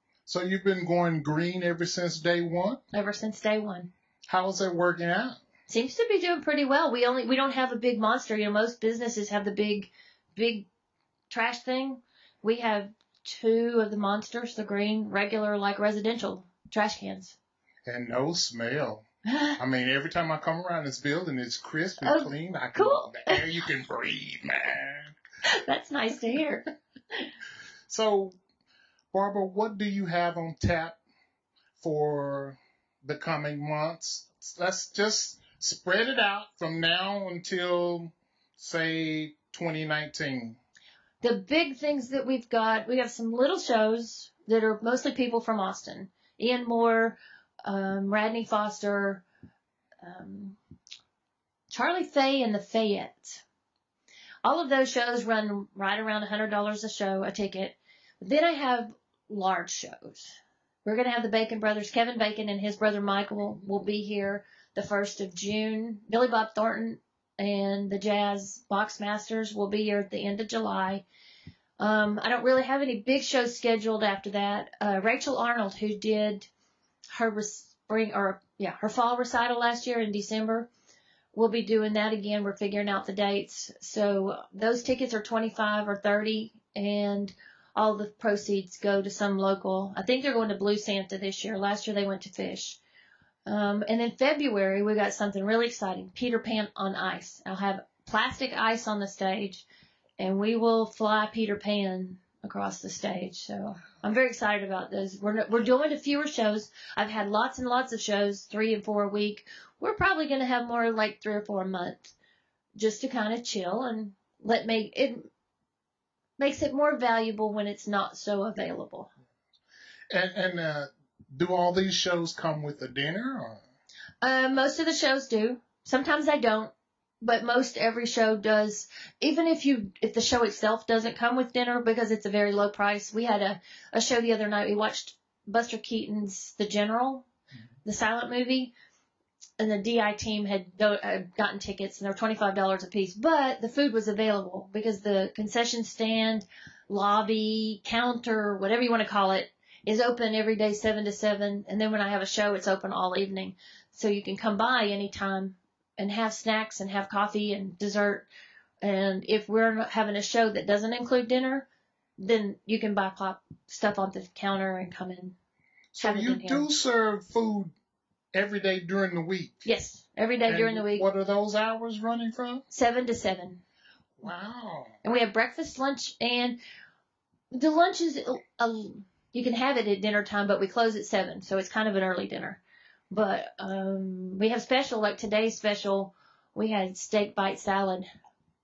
So you've been going green ever since day one? Ever since day one. How's that working out? Seems to be doing pretty well. We only, we don't have a big monster. You know, most businesses have the big big trash thing, we have two of the monsters, the green, regular, like residential trash cans. And no smell. I mean, every time I come around this building, it's crisp and oh, clean. I can, cool. The air you can breathe, man. That's nice to hear. so, Barbara, what do you have on tap for the coming months? Let's just spread it out from now until, say, 2019? The big things that we've got, we have some little shows that are mostly people from Austin. Ian Moore, um, Radney Foster, um, Charlie Faye and the Fayettes. All of those shows run right around $100 a show, a ticket. Then I have large shows. We're going to have the Bacon Brothers. Kevin Bacon and his brother Michael will be here the 1st of June. Billy Bob Thornton and the Jazz Box Masters will be here at the end of July. Um, I don't really have any big shows scheduled after that. Uh, Rachel Arnold, who did her spring or yeah her fall recital last year in December, will be doing that again. We're figuring out the dates. So those tickets are 25 or 30, and all the proceeds go to some local. I think they're going to Blue Santa this year. Last year they went to Fish. Um, and in February, we got something really exciting Peter Pan on ice. I'll have plastic ice on the stage, and we will fly Peter Pan across the stage. So I'm very excited about this. We're, we're doing to fewer shows. I've had lots and lots of shows, three and four a week. We're probably going to have more like three or four a month just to kind of chill and let me, it makes it more valuable when it's not so available. And, and uh, do all these shows come with a dinner? Or? Uh, most of the shows do. Sometimes I don't, but most every show does. Even if you, if the show itself doesn't come with dinner because it's a very low price. We had a, a show the other night. We watched Buster Keaton's The General, the silent movie. And the DI team had, do, had gotten tickets and they were $25 a piece, but the food was available because the concession stand, lobby, counter, whatever you want to call it, is open every day seven to seven, and then when I have a show, it's open all evening, so you can come by anytime and have snacks and have coffee and dessert. And if we're having a show that doesn't include dinner, then you can buy pop stuff on the counter and come in. So you do serve food every day during the week. Yes, every day And during the week, What are those hours running from? seven to seven. Wow. And we have breakfast, lunch, and the lunch is a, a, you can have it at dinner time, but we close at seven, so it's kind of an early dinner. But um, we have special like today's special. We had steak bite salad.